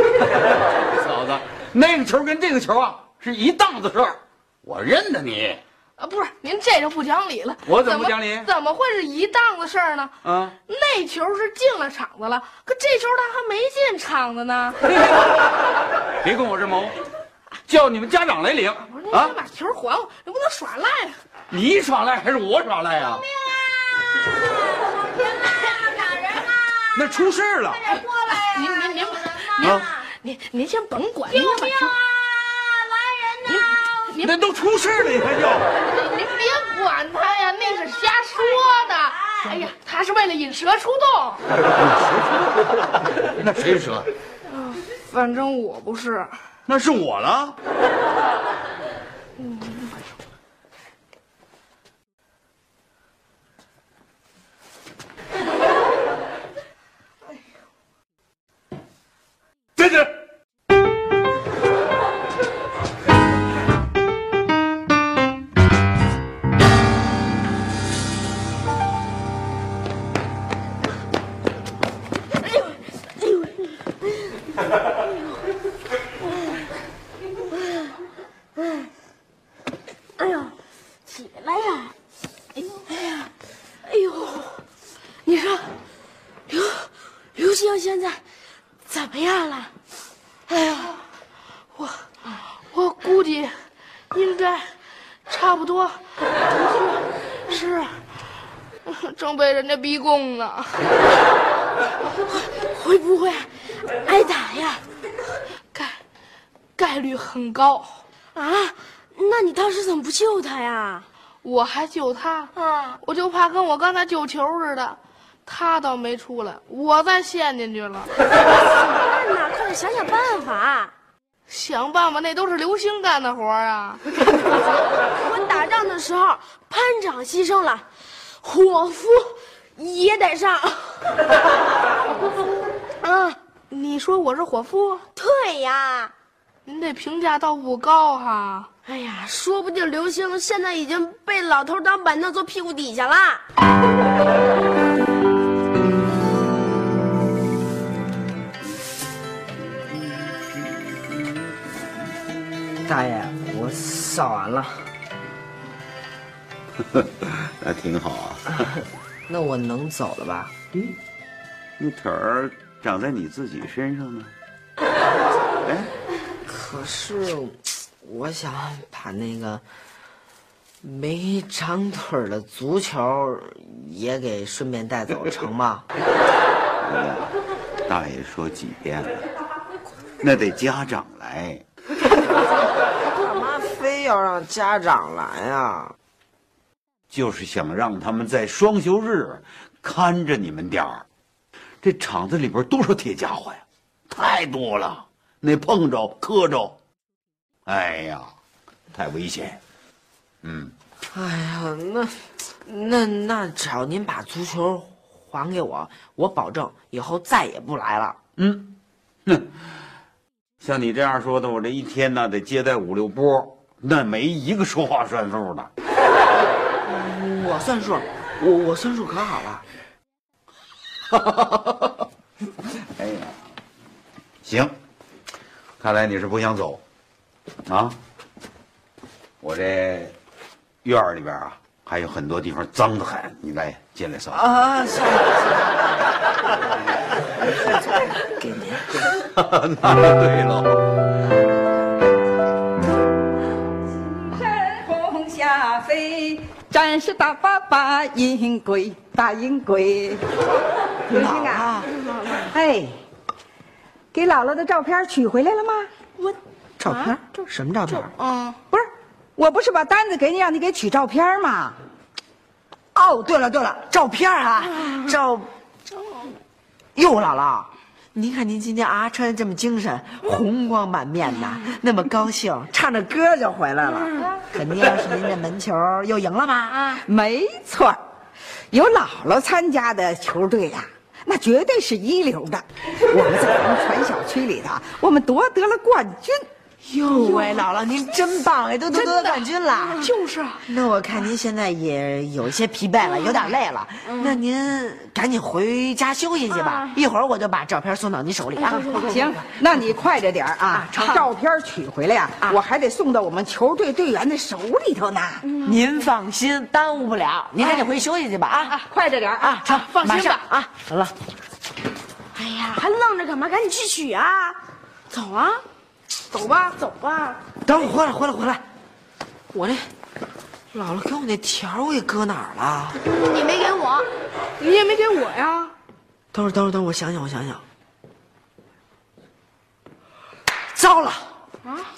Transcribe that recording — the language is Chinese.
嫂子，那个球跟这个球啊是一档子事儿，我认得你。啊，不是，您这就不讲理了。我怎么不讲理怎么怎么会是一档子事儿呢？啊那球是进了场子了，可这球他还没进场子啊呢。别跟我这谋，叫你们家长来领不是，您啊先！把球还我，你不能耍赖啊！你耍赖还是我耍赖啊？那出事儿了，您您您啊您您先甭管，您先把球。您那都出事儿了，你还叫？您您别管他呀，那是瞎说的。哎呀，他是为了引蛇出洞。那谁说？反正我不是，那是我了。在这儿。哎呦，起来呀！哎呦，哎呀，哎呦，你说，刘刘星现在怎么样了？哎呀，我我估计应该差不多，是是，正被人家逼供呢。会不会挨打呀？概概率很高。啊？那你当时怎么不救他呀？我还救他，嗯，我就怕跟我刚才救球似的，他倒没出来，我再陷进去了。办呐，快点想想办法！想办法，那都是刘星干的活儿啊！我们打仗的时候，班长牺牲了，伙夫也得 上。啊，你说我是伙夫，对呀。您这评价倒不高哈。哎呀，说不定刘星现在已经被老头当板凳坐屁股底下啦。大爷，我扫完了，那挺好啊，那我能走了吧？那腿儿长在你自己身上呢。哎，可是，我想把那个没长腿儿的足球也给顺便带走，成吗？大爷说几遍了，那得家长来。干嘛非要让家长来啊？就是想让他们在双休日看着你们点儿。这厂子里边多少铁家伙呀，太多了，那碰着磕着，哎呀，太危险。嗯，哎呀，那那那，只要您把足球还给我，我保证以后再也不来了。像你这样说的，我这一天呢得接待五六波，那没一个说话算数的。我算数，我我算数可好了。哎呀，行，看来你是不想走，啊？我这院儿里边啊，还有很多地方脏得很，你来进来扫。啊，下 那对喽，山红霞飞，战士打靶把银龟，打银龟。刘星啊，哎，给姥姥的照片取回来了吗？照片，什么照片？嗯，不是，我不是把单子给你，让你给取照片吗？哦，对了对了，照片啊，照照。哟，姥姥，您看您今天啊穿的这么精神，红光满面的，那么高兴，唱着歌就回来了。肯定是您这门球又赢了吧？啊，没错儿，有姥姥参加的球队呀、那绝对是一流的。我们在咱们全小区里头啊，我们夺得了冠军。哟喂，姥姥您真棒哎，都都得冠军了。就是啊，那我看您现在也有一些疲惫了，有点累了，那您赶紧回家休息去吧。一会儿我就把照片送到您手里啊。 行，那你快着点儿啊，照片取回来呀、啊啊我还得送到我们球队队员的手里头呢。您放心，耽误不了。您赶紧回去休息去吧嗯啊！快着点儿啊！啊，成，放心吧马上啊！好了，哎呀，还愣着干嘛？赶紧去取啊！走啊，走吧，走吧。等会儿回来，回来，回来。我那姥姥给我那条儿我给搁哪儿了？你没给我，你也没给我呀。等会儿，等会儿，等会儿，我想想，我想想。糟了！啊